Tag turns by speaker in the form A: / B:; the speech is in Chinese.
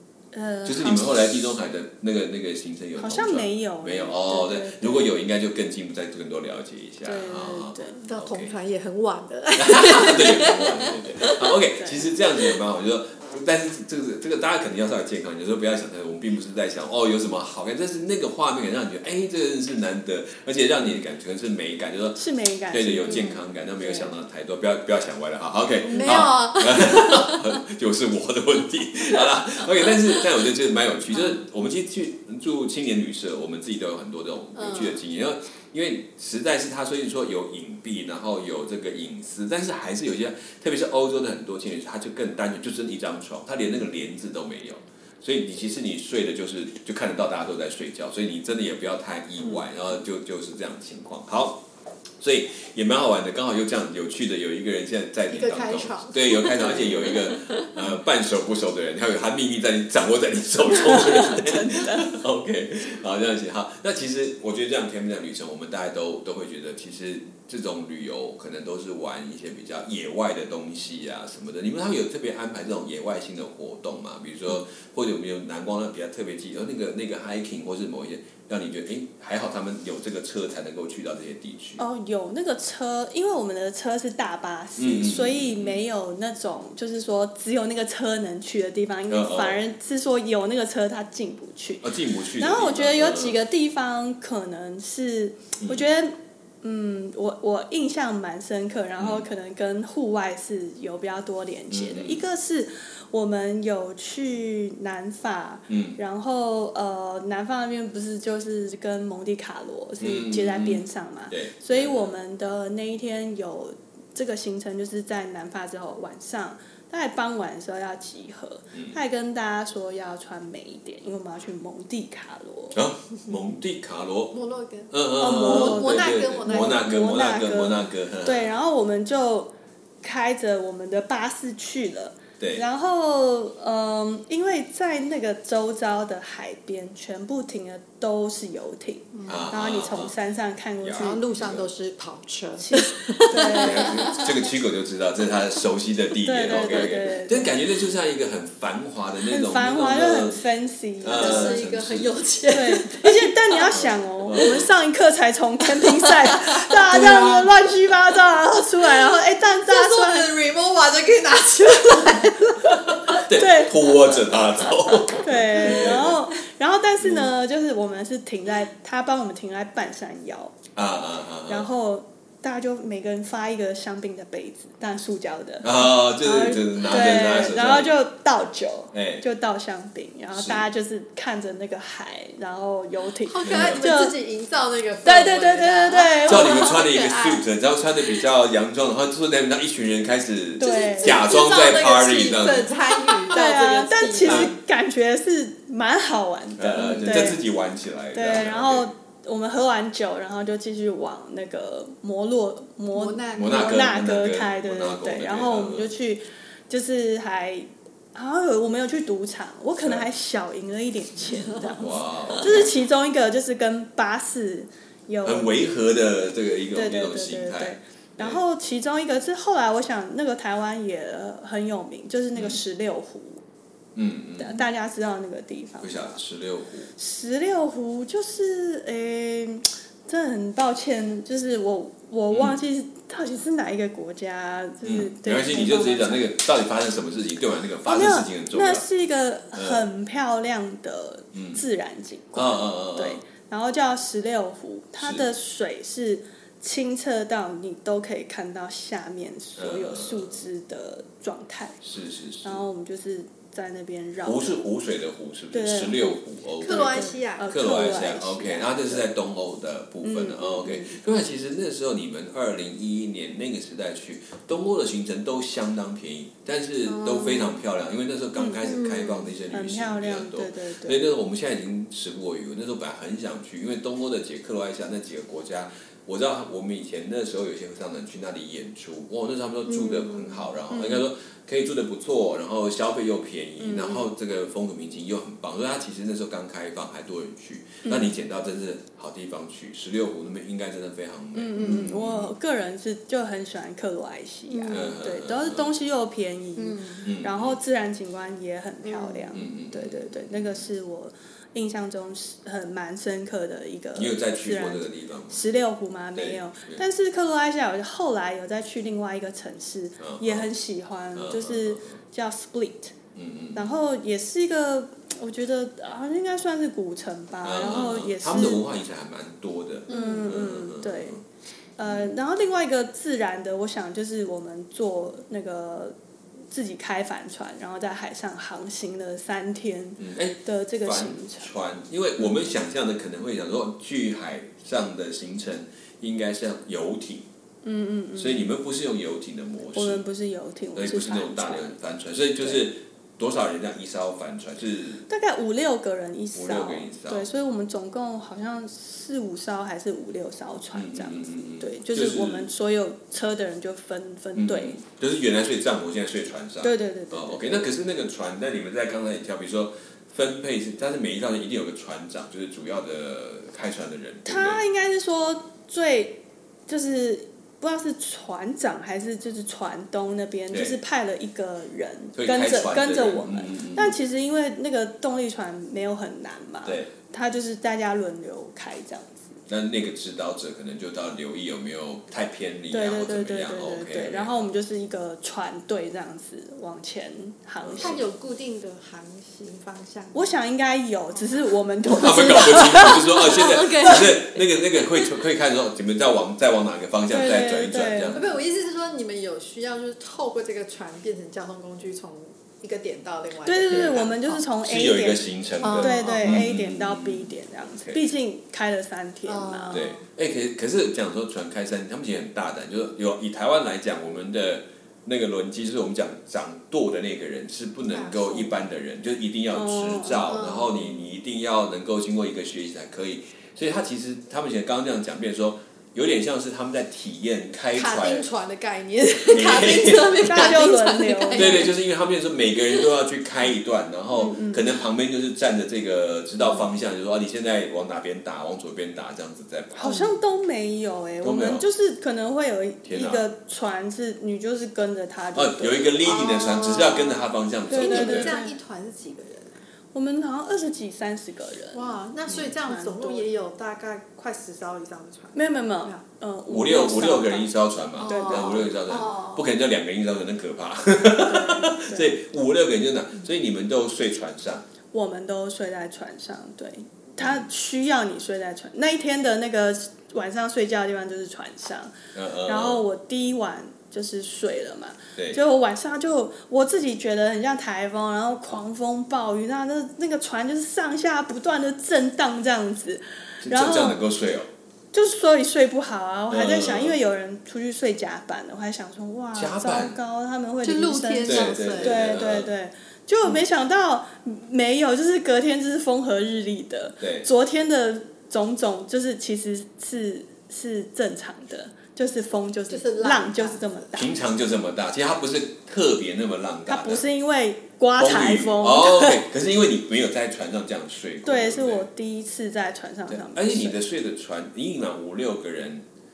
A: 呃，
B: 就是你们后来地中海的那个那个行程有同
A: 好
B: 船
A: 像没有
B: 没有哦，
A: 对对
B: 对
A: 对，
B: 如果有应该就更进一步再更多了解一下
A: 对对
B: 啊。
A: 对对
C: 到
B: OK
C: 同团也很晚了，
B: 对，对对对。好，OK，其实这样子也蛮好，就是说但是这个这个大家肯定要稍微健康，有时候不要想太多。我们并不是在想哦有什么好看，但是那个画面让你觉得哎，这个人是难得，而且让你感觉是美感，就是说
A: 是美感。
B: 对对有健康感，但没有想到太多，不要不要想歪了，好 OK，
C: 没有
B: 好
C: 啊，
B: 就是我的问题。好啦 o k 但是但我觉得这蛮有趣，就是我们其实去住青年旅社，我们自己都有很多这种有趣的经验。因为因为实在是它虽然说有隐蔽，然后有这个隐私，但是还是有些，特别是欧洲的很多青年旅社，它就更单纯，就真的一张床，它连那个帘子都没有。所以你其实你睡的就是就看得到大家都在睡觉，所以你真的也不要太意外，
C: 嗯
B: 然后就就是这样的情况。好，所以也蛮好玩的，刚好又这样有趣的，有一个人现在在你
C: 一个
B: 当
C: 开
B: 中
C: 场，
B: 对，有开场，而且有一个 呃半熟不熟的人，还有他秘密在你掌握在你手 中的人。OK，好，这样行好。那其实我觉得这样天这样旅程，我们大家都都会觉得，其实这种旅游可能都是玩一些比较野外的东西啊什么的。你们他们有特别安排这种野外性的活动吗？比如说，或者有没有南光那比较特别记，呃，那个那个 hiking 或是某一些，让你觉得哎、诶还好他们有这个车才能够去到这些地区。
A: 哦，有那个车，因为我们的车是大巴士，
B: 嗯嗯嗯
A: 所以没有那种就是说只有那个车能去的地方，因为
B: 嗯哦
A: 反而是说有那个车它进不去。
B: 哦，进不去的地方。
A: 然后我觉得有几
B: 呃，
A: 个地方可能是，我觉得，嗯，我我印象蛮深刻，然后可能跟户外是有比较多连接的。
B: 嗯嗯
A: 一个是我们有去南法，
B: 嗯
A: 然后呃，南方那边不是就是跟蒙地卡罗
B: 嗯
A: 是接在边上嘛，
B: 对。
A: 所以我们的那一天有这个行程，就是在南法之后晚上。大概傍晚的时候要集合，
B: 嗯
A: 他还跟大家说要穿美一点，因为我们要去蒙地卡罗。
B: 啊，蒙地卡罗，
C: 摩洛哥，
B: 嗯嗯嗯，
A: 哦
B: 嗯
C: 摩
B: 对对
C: 摩
B: 对摩
C: 纳
B: 纳
A: 哥
B: 摩
A: 摩
B: 纳
A: 纳
B: 哥，嗯
A: 哥
B: 摩纳哥，呵呵
A: 对，然后我们就开着我们的巴士去了。
B: 对，
A: 然后，嗯，因为在那个周遭的海边，全部停的都是游艇，
B: 啊
A: 然后你从，
B: 啊
A: 山上看过去，
C: 然后路上都是跑车，
A: 其实对
B: 啊这个七狗就知道这是他熟悉的地点
A: 对对
B: ，OK
A: 对对
B: OK，
A: 对
B: 但感觉这就像一个很繁华的那种，
A: 很繁华
B: 那
A: 又
B: 种
A: 很 fancy，
C: 就
B: 呃
C: 是一个很有
A: 对，
C: 钱。
A: 而且但你要想哦，
B: 嗯
A: 我们上一课才从天 平赛，大家这样子乱七八糟，然后出来，然后哎，但大
C: 但
A: 家
C: 是我
A: 穿
C: 们的 remova 啊就可以拿出来。
B: 对
A: 对
B: 拖着他走，
A: 对，然后然后但是
B: 嗯
A: 呢，就是我们是停在他帮我们停在半山腰，
B: 啊啊啊，
A: 然后大家就每个人发一个香槟的杯子，但塑胶的，
B: 啊就
A: 然后
B: 是就是拿着拿
A: 对，然后就倒酒，
B: 哎
A: 就倒香槟，然后
B: 是
A: 大家就是看着那个海，然后游艇，
C: 好可爱！你们
A: 就
C: 自己营造那个氛围
A: 对对对对对对，
B: 叫你们穿了一个
C: 好可爱
B: suit，然后穿的比较洋装的话，就是那让一群人开始
A: 对
B: 假装在 party 这
C: 制
B: 样
C: 造那个
B: 子
C: 气氛，参与到
A: 对
C: 这
A: 啊
C: 个，
A: 但其实
B: 啊
A: 感觉是蛮好玩
B: 呃，
A: 的，
B: 就在
A: 对
B: 自己玩起来，
A: 对，
B: 这样
A: 然后。我们喝完酒，然后就继续往那个摩洛摩
C: 摩纳
B: 摩纳哥
A: 纳
B: 摩纳
A: 哥
B: 哥
A: 开，对
B: 摩纳哥
A: 对
B: 那边。
A: 对。然后我们就去，就是还好像有我们有去赌场，我可能还小赢了一点钱这样
B: 哇，
A: 这是其中一个，就是跟巴士有
B: 很违和的这个一种
A: 对
B: 一
A: 对对
B: 种
A: 对
B: 形
A: 对对
B: 态。。
A: 然后其中一个是后来我想那个台湾也很有名，就是那个十六湖，
B: 嗯嗯，
A: 大大家知道那个地方
B: 不
A: 吗。
B: 晓得十六湖，
A: 十六湖就是诶、真的很抱歉，就是我我忘记是到底是哪一个国家，就
B: 嗯，
A: 是、
B: 没
A: 对
B: 关系，你就直接讲那个到底发生什么事情，对我来讲那个发
A: 哦，
B: 生
A: 没有
B: 事情很重要。
A: 那
B: 嗯
A: 是一个很漂亮的
B: 嗯
A: 自然景观，
B: 嗯嗯，嗯
A: 对，，然后叫十六湖，它的水是清澈到你都可以看到下面所有树枝的状态，
B: 是是是
A: 然。后我们就是在那边绕。
B: 湖是湖水的湖，是不
A: 对
B: 是？
A: 对
B: 十六湖哦欧
C: 克罗埃西亚
A: 呃
B: 克罗埃西
A: 克
B: 亚，OK，然后这是在东欧的部分了、
A: 嗯
B: o k 另外，其实那时候你们二零一一年那个时代去东欧的行程都相当便宜，但是都非常漂亮，因为那时候刚开始开放的一些
A: 哦嗯很
B: 旅行
A: 漂
B: 比较
A: 亮，
B: 多
A: 对。对
B: 所以
A: 对，
B: 那时候我们现在已经时不我与，那时候本来很想去，因为东欧的捷克、罗埃西亚那几个国家，我知道我们以前那时候有些商人去那里演出，哇，那时候他们都住的很好，然
A: 嗯
B: 后应该说可以住的不错，然后消费又便宜，然后这个风土民情又很棒，所以它其实那时候刚开放，还多人去。
A: 嗯
B: 那你捡到真是好地方去，十六湖那边应该真的非常美。
A: 嗯嗯，我个人是就很喜欢克罗埃西亚，
C: 嗯
A: 对，都是东西又便宜，
B: 嗯
A: 然后自然景观也很漂亮，
B: 嗯嗯
A: 对对对，那个是我印象中是很蛮深刻的一个自然。
B: 你有再去过那个地方吗？
A: 十六湖吗？
B: 对
A: 没有
B: 对，
A: 但是克罗埃西亚，我就后来有再去另外一个城市，
B: 嗯
A: 也很喜欢，
B: 嗯
A: 啊就是
B: 嗯嗯
A: 叫 Split，
B: 嗯嗯，
A: 然后也是一个，我觉得啊，应该算是古城吧，
B: 嗯
A: 然后也是
B: 他，们的文化遗产还蛮多的，
A: 嗯嗯，对，呃，然后另外一个自然的，我想就是我们坐那个自己开帆船，然后在海上航行了三天
B: 嗯，哎，
A: 的这个
B: 帆
A: 行程，
B: 船，因为我们想象的可能会想说，去海上的行程应该是游艇，嗯嗯嗯，所以你们不是用游艇的模
A: 我们
B: 式，
A: 不是游艇，
B: 所
A: 我
B: 以
A: 们
B: 不是那
A: 帆
B: 种大
A: 船
B: 的，帆船，所以就是多少人这样一艘帆船是
A: 大概五六个人一艘
B: 五六个人一，艘
A: 对，所以我们总共好像四五艘还是五六艘船这样子
B: 嗯嗯嗯嗯，
A: 对，
B: 就
A: 就是是我们所有车的人就分分队，
B: 嗯，就是原来睡帐篷，现在睡船上，
A: 对对对对
B: 哦，OK，
A: 对
B: 那可是那个船，那你们在刚才也提到，比如说分配是，但是每一艘一定有个船长，就是主要的开船的人。对不对
A: 他应该是说最就是不知道是船长还是就是船东那边，
B: 对
A: 就是派了一个人
B: 所以
A: 跟
B: 开
A: 着
B: 船的人
A: 跟着我们
B: 嗯嗯嗯。
A: 但其实因为那个动力船没有很难嘛，
B: 对，
A: 他就是大家轮流开这样子。
B: 那那个指导者可能就到留意有没有太偏离
A: 对
B: 啊，
A: 对
B: 或
A: 对
B: 怎么
A: 对
B: 样
A: 对对
B: ，OK。
A: 对。然后我们就是一个船队这样子往前航
C: 它
B: 嗯
A: 行。
C: 有固定的航行方向。
A: 我想应该有，只是 我们都不
B: 他们
A: 知
B: 搞
A: 道。
B: 不清楚，就说哦，现
A: OK
B: 在不是那个那个会会看说你们再往再往哪个方向
A: 对
B: 再转一
A: 对
B: 转这样
C: 呃不。不，我意思是说，你们有需要就是透过这个船变成交通工具，从一个点到另外一个
A: 对对
C: 点。
A: 对，我们就是从
B: 是
A: A
B: 有一个
A: 点，
B: 行程
C: 哦
B: 的，
A: 对对
C: 嗯
A: A 点到 B 点这样子。
B: OK
A: 毕竟开了三天
C: 哦。
A: 嘛
B: 对，哎、可可是讲说船开山，他们其实很大胆，就是有以台湾来讲，我们的那个轮机，就是我们讲掌舵的那个人是不能够一般的人，就一定要执照，
C: 哦
B: 然后你你一定要能够经过一个学习才可以。所以他其实他们现在刚刚这样讲，变成说有点像是他们在体验开
C: 卡
B: 船
C: 丁。船的概念，
B: 你
C: 卡丁车变
A: 大
C: 卡
A: 家就
C: 丁
A: 轮
C: 船的
A: 流
C: 概
B: 对
C: 念。
B: 对，就是因为他们说每个人都要去开一段，然后可能旁边就是站着这个指导方向，就说、啊、你现在往哪边打，往左边打，这样子在跑。
A: 好像都没有哎、
B: 哦都
A: 我
B: 没有
A: 们就是可能会有一
B: 天哪
A: 一个船是你就是跟着他就
B: 哦，
A: 对
B: 有一个 leading 的船，
C: 哦
B: 只是要跟着他方向走，
A: 哦对
B: 对
C: 哎
B: 不
C: 你们
B: 对
C: 这？样一团是几个人啊？
A: 我们好像二十几三十个人，
C: 哇，那所以这样总共也有大概快十艘以上的船。
A: 没有没有没有
C: 没有，
A: 呃
B: 五六
A: 五
B: 五
A: 六
B: 六个人一艘船嘛，
A: 对对
B: 然后五六个人一艘
C: 哦
B: 船，不可能就两个人一艘船，那可怕。
A: 对
B: 所以五六个人就那，所以你们都睡船上，
A: 我们都睡在船上，对他需要你睡在船那一天的那个晚上睡觉的地方就是船上，
B: 嗯嗯，
A: 然后我第一晚就是睡了嘛，
B: 对
A: 结果晚上就我自己觉得很像台风，然后狂风暴雨，那那那个船就是上下不断的震荡这样子，
B: 这
A: 然后
B: 这样能够睡哦，
A: 就是所以睡不好啊，我还在
B: 嗯
A: 想，
B: 嗯嗯
A: 因为有人出去睡甲板了，我还想说哇，
B: 甲
A: 糟
B: 板
A: 糕，他们会
C: 就
A: 淋
C: 露
A: 身
C: 天
B: 对
C: 上
B: 对
C: 睡，
A: 对对对，结果没想到没有，就是隔天就是风和日丽的，
B: 对
A: 昨天的种种就是其实是是正常的，就是风就
C: 就
A: 是
C: 是浪
A: 浪就是这么大，
B: 平常就这么大，其实它不是特别那么浪
A: 它
B: 大的，
A: 不是因为刮台
B: 雨
A: 风，
B: 哦，对， 可是因为你没有在船上这样睡过，
A: 对，
B: 不
A: 是我第一次在船上
B: 对
A: 上
B: 而
A: 面
B: 且你的
A: 睡，
B: 睡的船，你一晚五六个人